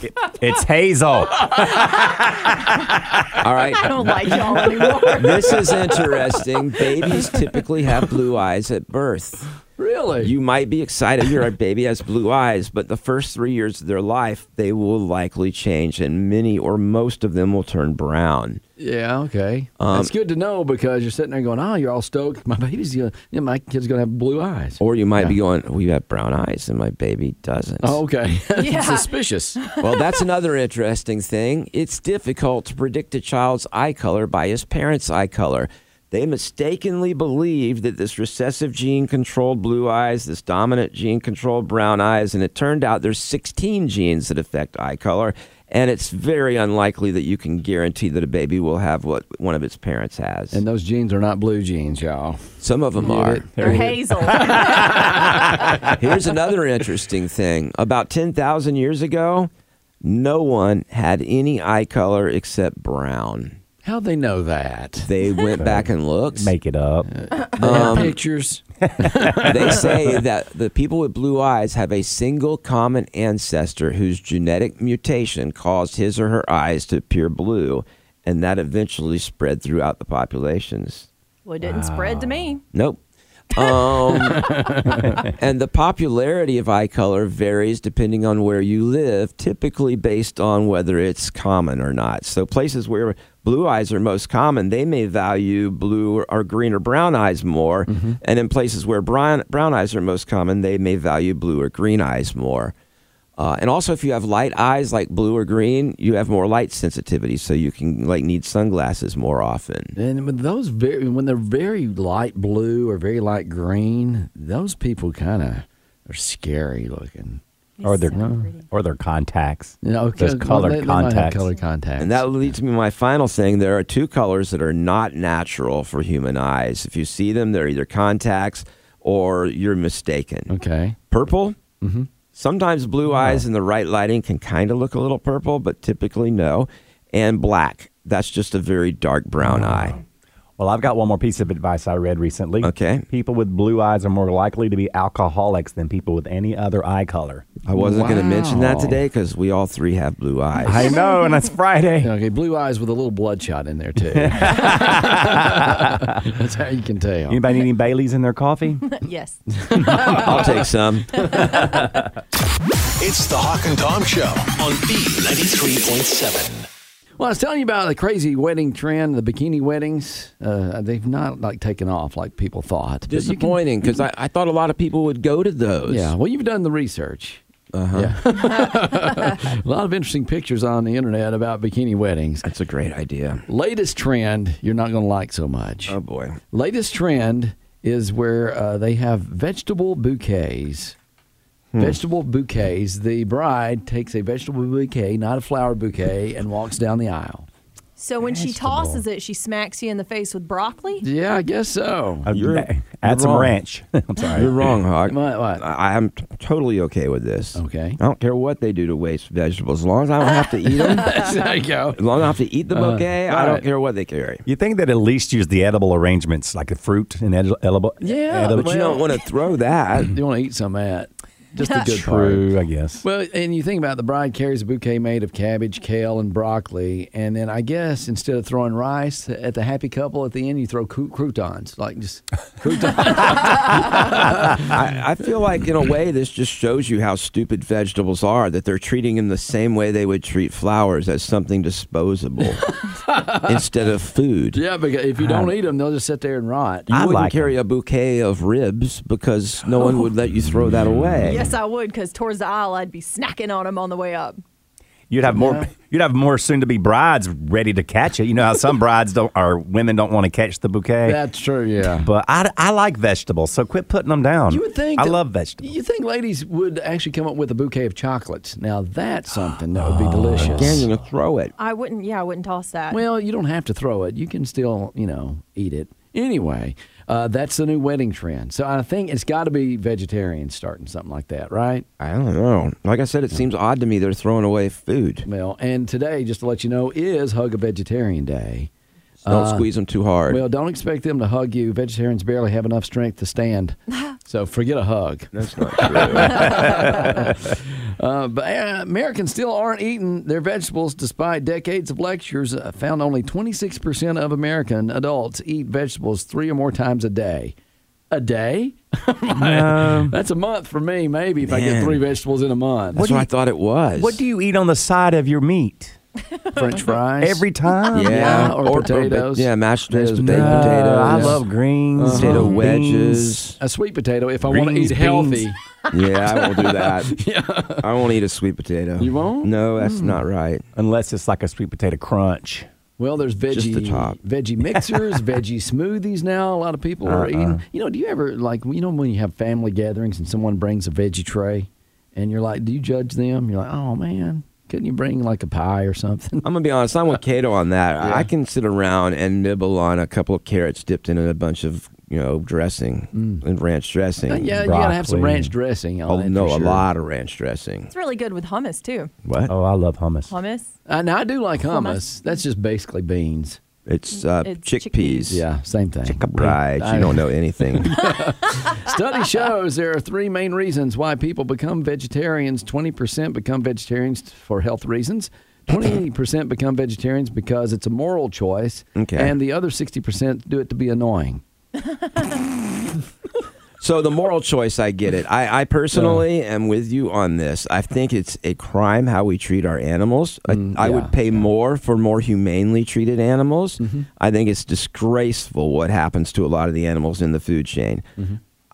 It's Hazel. All right. I don't like y'all anymore. This is interesting. Babies typically have blue eyes at birth. Really? You might be excited your baby has blue eyes, but the first three years of their life, they will likely change, and many or most of them will turn brown. yeah, okay. it's Um, good to know because you're sitting there going, "Oh, you're all stoked. My baby's gonna, you know, my kid's gonna have blue eyes." Or you might be going, We have brown eyes, and my baby doesn't. oh, okay. Yeah. Suspicious. Well, that's another interesting thing. It's difficult to predict a child's eye color by his parents' eye color. They mistakenly believed that this recessive gene controlled blue eyes, this dominant gene controlled brown eyes, and it turned out there's 16 genes that affect eye color, and it's very unlikely that you can guarantee that a baby will have what one of its parents has. And And those jeans are not blue jeans, y'all. some of them are. They're hazel. Here's another interesting thing. About 10,000 years ago, no one had any eye color except brown. How'd they know that? They went back and looked. Make it up. They have pictures. They say that the people with blue eyes have a single common ancestor whose genetic mutation caused his or her eyes to appear blue, and that eventually spread throughout the populations. well, it didn't spread to me. Nope. Um, and the popularity of eye color varies depending on where you live, typically based on whether it's common or not. So, places where blue eyes are most common, they may value blue or, or green or brown eyes more. And in places where brown, brown eyes are most common, they may value blue or green eyes more. Uh, and also, if you have light eyes like blue or green, you have more light sensitivity, so you can like need sunglasses more often. And when those very, when they're very light blue or very light green, those people kind of are scary looking. or their or their contacts. You know, Those well, colored they- they might have contacts. colored contacts. And that leads me to my final thing. There are two colors that are not natural for human eyes. If you see them, they're either contacts or you're mistaken. okay. Purple. Mm-hmm. Sometimes blue eyes in the right lighting can kind of look a little purple, but typically no. And black. That's just a very dark brown eye. Well, I've got one more piece of advice I read recently. Okay. People with blue eyes are more likely to be alcoholics than people with any other eye color. I wasn't going to mention that Wow. today because we all three have blue eyes. I know, and it's Friday. Okay, blue eyes with a little bloodshot in there too. That's how you can tell. Anybody need any Baileys in their coffee? yes. I'll take some. It's the Hawk and Tom Show on B93.7. Well, I was telling you about the crazy wedding trend, the bikini weddings. Uh, they've not like taken off like people thought. But you can- Disappointing because I, I thought a lot of people would go to those. yeah. Well, you've done the research. Uh-huh. a lot of interesting pictures on the internet about bikini weddings. That's a great idea. Latest trend, you're not going to like so much. Oh, boy. Latest trend is where uh, they have vegetable bouquets. Vegetable bouquets. The bride takes a vegetable bouquet, not a flower bouquet, and walks down the aisle. So when she tosses it, she smacks you in the face with broccoli. Yeah, I guess so. Uh, You're- add you're some wrong. ranch. I'm sorry. You're wrong, Hawk. What- what? I, I'm t- totally okay with this. Okay. I don't care what they do to waste vegetables. As long as I don't have to eat them, as there you go. long as I don't have to eat the bouquet, I don't right. care what they carry. You think that at least use the edible arrangements, like the fruit and edi- edible. Yeah, edible. But you don't want to throw that. You want to eat some of that. Just a good part. True, I guess. Well, and you think about it, the bride carries a bouquet made of cabbage, kale, and broccoli, and then I guess instead of throwing rice at the happy couple at the end, you throw cou- croutons, like just croutons. I, I feel like, in a way, this just shows you how stupid vegetables are, that they're treating them the same way they would treat flowers as something disposable instead of food. yeah, because if you don't eat them, they'll just sit there and rot. You I wouldn't like carry a bouquet of ribs because no one would let you throw that away. Yes, I would, because towards the aisle, I'd be snacking on them on the way up. You'd have more. You'd have more soon-to-be brides ready to catch it. You know how some brides don't, or women don't want to catch the bouquet. That's true. Yeah. but I, I like vegetables, so quit putting them down. You would think I that- love vegetables. You think ladies would actually come up with a bouquet of chocolates? Now that's something that would be delicious. Again, you're going to throw it. I wouldn't, yeah, I wouldn't toss that. Well, you don't have to throw it. You can still, you know, eat it. Anyway, uh, that's the new wedding trend. So I think it's got to be vegetarians starting something like that, right? I don't know. Like I said, it seems odd to me they're throwing away food. Well, and today, just to let you know, is Hug a Vegetarian Day. So Don't squeeze them too hard. Uh, Well, don't expect them to hug you. Vegetarians barely have enough strength to stand. So forget a hug. That's not true. Uh, but uh, Americans still aren't eating their vegetables despite decades of lectures. Uh, found only 26% of American adults eat vegetables three or more times a day. A day? That's a month for me, maybe, if I get Man. three vegetables in a month. That's what I thought it was. What do you eat on the side of your meat French fries? every time? Yeah, Yeah, or ba- potatoes. yeah, mashed potatoes, Mashed baked Uh, potatoes. potatoes. I love greens, potato Uh-huh. beans. wedges. A sweet potato if I want to eat Greens, beans. healthy. yeah, I won't do that. I won't eat a sweet potato. You won't? Hmm. No, that's not right. unless it's like a sweet potato crunch. Well, there's veggie Just the top. veggie mixers, veggie smoothies now. A lot of people Uh-uh. are eating. You know, do you ever like you know when you have family gatherings and someone brings a veggie tray, and you're like, do you judge them? You're like, oh man, couldn't you bring like a pie or something? I'm gonna be honest. I'm with Cato on that. I- I can sit around and nibble on a couple of carrots dipped in a bunch of you know dressing and ranch dressing. Mm. yeah, you gotta have some Broccoli. ranch dressing on Oh it. no, for a sure. lot of ranch dressing. it's really good with hummus, too. What? Oh, I love hummus. Hummus. Uh, now I do like hummus. Hummus. That's just basically beans. It's, uh, It's chickpeas. chickpeas. Yeah, same thing. Right. You don't know anything. Study shows there are three main reasons why people become vegetarians. 20% become vegetarians for health reasons. 20% become vegetarians because it's a moral choice. Okay. And the other 60% do it to be annoying. So the moral choice, I get it. I, I personally am with you on this. I think it's a crime how we treat our animals. I, I yeah. would pay more for more humanely treated animals. I think it's disgraceful what happens to a lot of the animals in the food chain.